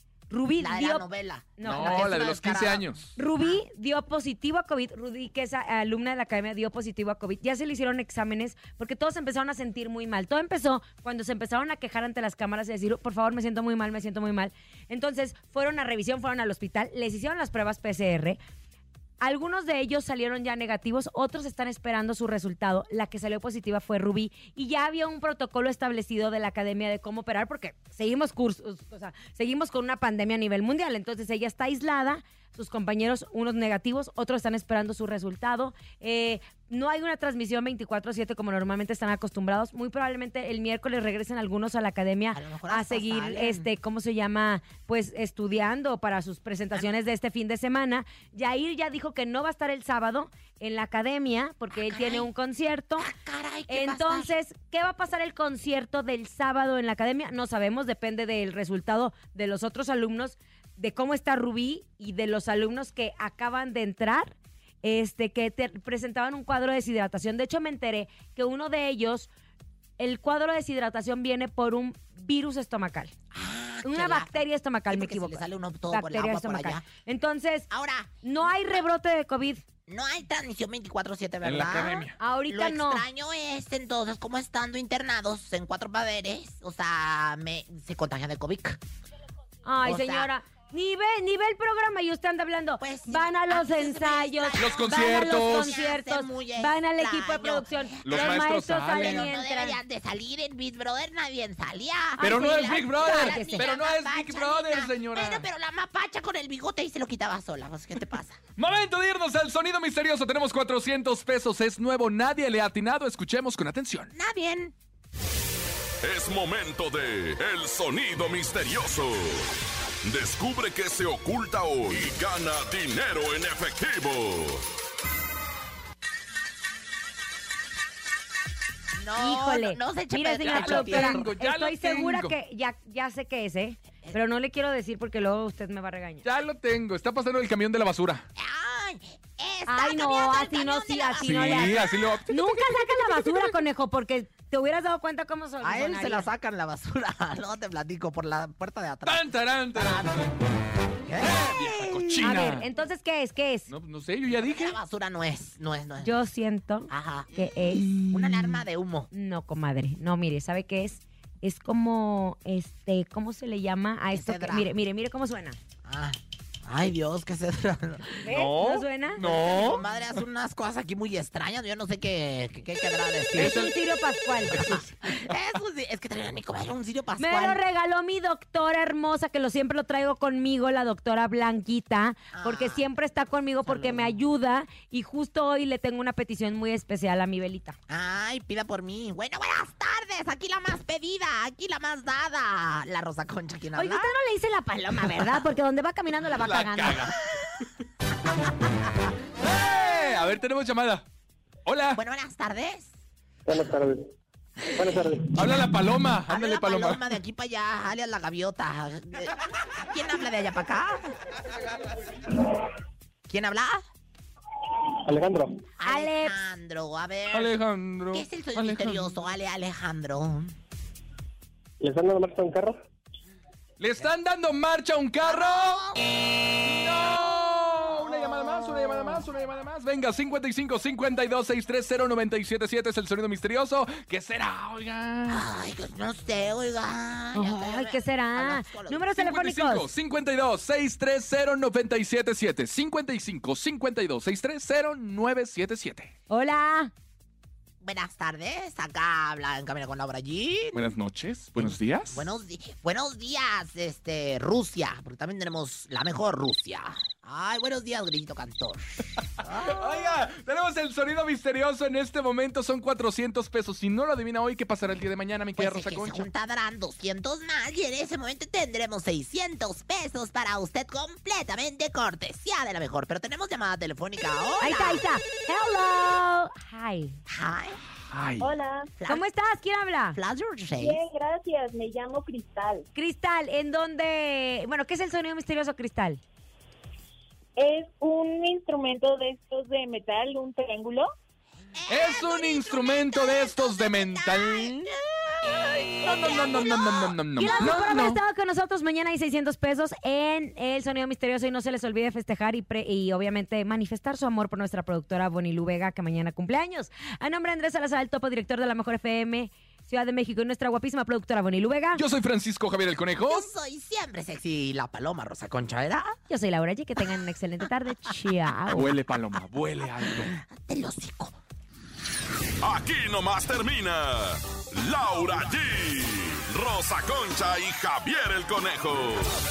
Rubí La de la dio, novela. No, No, que es la de una los 15 descarada. años. Rubí dio positivo a COVID. Rubí, que es a- alumna de la academia, dio positivo a COVID. Ya se le hicieron exámenes porque todos empezaron a sentir muy mal. Todo empezó cuando se empezaron a quejar ante las cámaras y decir, por favor, me siento muy mal, me siento muy mal. Entonces fueron a revisión, fueron al hospital, les hicieron las pruebas PCR. Algunos de ellos salieron ya negativos, otros están esperando su resultado. La que salió positiva fue Rubí y ya había un protocolo establecido de la academia de cómo operar porque seguimos cursos, o sea, seguimos con una pandemia a nivel mundial. Entonces ella está aislada, sus compañeros, unos negativos, otros están esperando su resultado. Eh, no hay una transmisión 24-7 como normalmente están acostumbrados. Muy probablemente el miércoles regresen algunos a la academia A lo mejor a hasta seguir, salen. este, ¿cómo se llama? Pues estudiando para sus presentaciones de este fin de semana. Yair ya dijo que no va a estar el sábado en la academia porque Ah, él tiene un concierto. Caray, ¿qué va a estar? Entonces, ¿qué va a pasar el concierto del sábado en la academia? No sabemos, depende del resultado de los otros alumnos, de cómo está Rubí y de los alumnos que acaban de entrar, este, que te- presentaban un cuadro de deshidratación. De hecho, me enteré que uno de ellos, el cuadro de deshidratación viene por un virus estomacal, Ah, una que la- bacteria estomacal, Sí, me porque si equivoco. le sale uno todo por el bacteria agua por estomacal. allá. Entonces, Ahora, no hay rebrote de COVID. no hay transmisión 24-7, ¿verdad? En la academia. Ahorita Lo no. extraño es entonces como estando internados en cuatro paveres, o sea, me, se contagian de COVID. Ay, O sea- señora. Ni ve, ni ve el programa y usted anda hablando. Pues sí, van a los así es muy ensayos, extraño. Los van a los conciertos. conciertos, Se muy van al extraño. equipo de producción. Los maestros salen. y Pero no entran. deberían de salir en Big Brother, nadie salía. Pero Ay, no sí, es la- Big claro que Brother. sí. Pero no La es Big mapacha, Brother, nena. Bueno, señora. pero la mapacha con el bigote y se lo quitaba sola. Pues, ¿qué te pasa? Momento de irnos al sonido misterioso. Tenemos 400 pesos. Es nuevo. Nadie le ha atinado. Escuchemos con atención. Nada bien. Es momento de El Sonido Misterioso. Descubre qué se oculta hoy y gana dinero en efectivo. No, Híjole. no, no se eche Mira, pedra señora a la productora, tierra. tengo, ya lo estoy segura tengo. que ya, ya sé qué es, ¿eh? Pero no le quiero decir porque luego usted me va a regañar. Ya lo tengo. Está pasando el camión de la basura. Ay, está Ay, no, cambiando el así no, camión de sí, la así Sí, no le hace. así lo. Nunca saca la basura, conejo, porque te hubieras dado cuenta cómo son. A él se la sacan la basura. Luego te platico por la puerta de atrás. Ah, Tan, tarán, tarán. ¿Qué? Vieja A cochina. ver, entonces, ¿qué es? ¿Qué es? No, no sé, yo ya dije. La basura no es, no es, no es. Yo siento Ajá. que es... Una alarma de humo. No, comadre. No, mire, ¿sabe qué es? Es como, este, ¿cómo se le llama a esto? que- Cedra. mire, mire, mire cómo suena. Ah. Ay, Dios, qué se... ¿Ve? No, ¿No suena? No. Madre, hace unas cosas aquí muy extrañas. Yo no sé qué, qué, qué querrá decir. Es un tiro pascual. Eso sí, es que traía mi comadre un sirio Me pascual. lo regaló mi doctora hermosa, que lo siempre lo traigo conmigo, la doctora Blanquita, porque Ah. siempre está conmigo porque me ayuda y justo hoy le tengo una petición muy especial a mi velita. Ay, pida por mí. Bueno, buenas tardes. Aquí la más pedida, aquí la más dada. La Rosa Concha, ¿quién Oye, habla? usted no le dice la paloma, ¿verdad? Porque donde va caminando la va La cagando. caga. ¡Eh! A ver, tenemos llamada. Hola. Bueno, buenas tardes. Buenas tardes. Buenas tardes. Habla la paloma. Habla Ándale, la paloma. paloma. de aquí para allá, alias la gaviota. Eh, ¿Quién habla de allá para acá? ¿Quién habla? Alejandro. Alex. Alejandro, a ver. Alejandro. ¿Qué es el sonido Alejandro. misterioso? Ale, Alejandro. ¿Les dan la marcha a un carro? ¿Le están dando marcha a un carro? ¡No! Una llamada más, una llamada más, una llamada más. Venga, 55 52 630 977 es el sonido misterioso. ¿Qué será? Oiga. Ay, pues no sé, oiga. Ya sé, Ay, me- ¿qué será? Hablamos con los- Números 55 telefónicos. 52 630 977 55 52 630 977 Hola. Buenas tardes, acá habla en Camino con Laura G. Buenas noches, buenos días. Buenos, di- buenos días, este, Rusia, porque también tenemos la mejor Rusia. Ay, buenos días, grillito cantor. Oiga, tenemos el sonido misterioso en este momento, son 400 pesos. Si no lo adivina hoy, ¿qué pasará el día de mañana, mi Pues querida es que Rosa se Concha? juntarán 200 más y en ese momento tendremos 600 pesos para usted completamente cortesía de la mejor. Pero tenemos llamada telefónica ahora. Ahí está, ahí está. Hello. Hi. Hi, Ay, Hola. Fla- ¿Cómo estás? ¿Quién habla? Flash your Bien, face. gracias. Me llamo Cristal. Cristal, ¿en dónde? Bueno, ¿qué es el sonido misterioso, Cristal? Es un instrumento de estos de metal, un triángulo. es un instrumento de estos de mental. No, no, no, no, no, no, no, no, Gracias por haber no, no. estado con nosotros. Mañana hay 600 pesos en El Sonido Misterioso y no se les olvide festejar y, pre- y obviamente manifestar su amor por nuestra productora Bonnie Lu Vega que mañana cumpleaños. A nombre de Andrés Salazar, el topo director de la Mejor FM, Ciudad de México y nuestra guapísima productora Bonnie Vega. Yo soy Francisco Javier el Conejo. Yo soy siempre sexy la paloma Rosa Concha, ¿verdad? Yo soy Laura G. Que tengan una excelente tarde. Chao. Huele paloma, huele algo. Del hocico. Aquí nomás termina Laura G, Rosa Concha y Javier el Conejo.